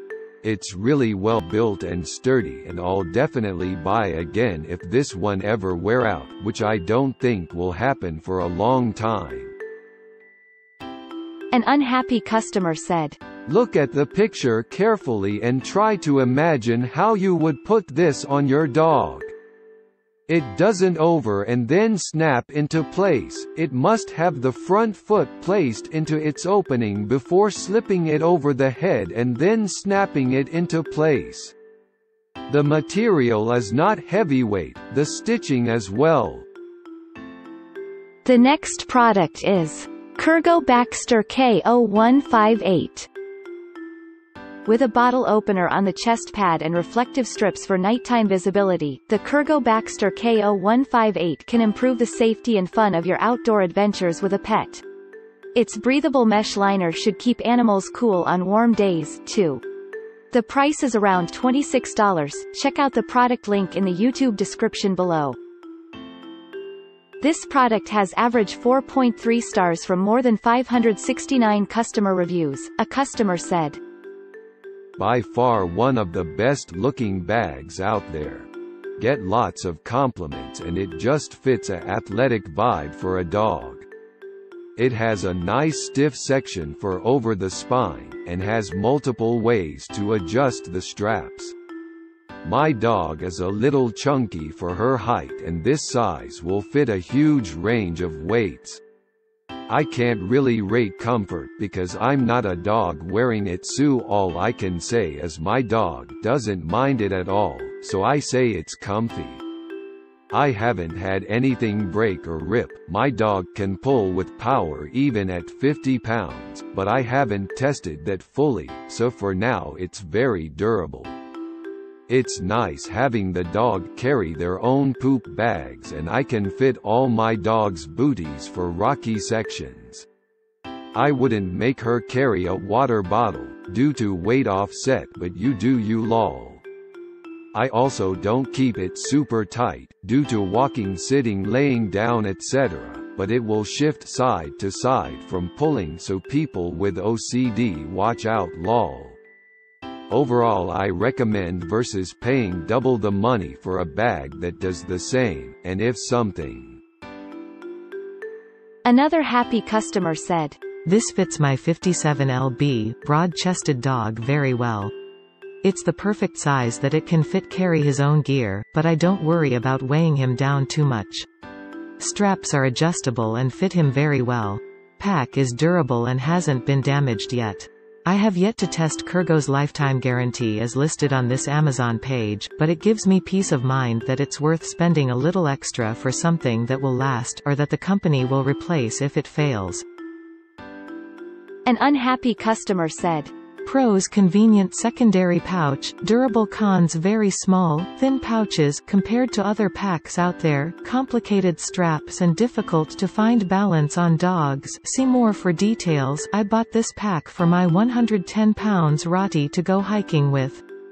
It's really well built and sturdy and I'll definitely buy again if this one ever wear out, which I don't think will happen for a long time. An unhappy customer said, Look at the picture carefully and try to imagine how you would put this on your dog. It doesn't over and then snap into place, it must have the front foot placed into its opening before slipping it over the head and then snapping it into place. The material is not heavyweight, the stitching as well. The next product is Kurgo Baxter K0158 with a bottle opener on the chest pad and reflective strips for nighttime visibility, the Kurgo Baxter K0158 can improve the safety and fun of your outdoor adventures with a pet. Its breathable mesh liner should keep animals cool on warm days, too. The price is around $26. Check out the product link in the YouTube description below. This product has average 4.3 stars from more than 569 customer reviews, a customer said. By far one of the best looking bags out there. Get lots of compliments and it just fits a athletic vibe for a dog. It has a nice stiff section for over the spine, and has multiple ways to adjust the straps. My dog is a little chunky for her height and this size will fit a huge range of weights. I can't really rate comfort because I'm not a dog wearing it so all I can say is my dog doesn't mind it at all, so I say it's comfy. I haven't had anything break or rip, my dog can pull with power even at 50 pounds, but I haven't tested that fully, so for now it's very durable. It's nice having the dog carry their own poop bags and I can fit all my dog's booties for rocky sections. I wouldn't make her carry a water bottle, due to weight offset but you do you lol. I also don't keep it super tight, due to walking sitting laying down etc., but it will shift side to side from pulling so people with OCD watch out lol. Overall I recommend versus paying double the money for a bag that does the same, and if something. Another happy customer said, This fits my 57LB, broad-chested dog very well. It's the perfect size that it can fit carry his own gear, but I don't worry about weighing him down too much. Straps are adjustable and fit him very well. Pack is durable and hasn't been damaged yet. I have yet to test Kurgo's lifetime guarantee as listed on this Amazon page, but it gives me peace of mind that it's worth spending a little extra for something that will last or that the company will replace if it fails. An unhappy customer said, Pros convenient secondary pouch, durable cons very small, thin pouches compared to other packs out there, complicated straps and difficult to find balance on dogs. See more for details. I bought this pack for my 110 pounds Rottie to go hiking with.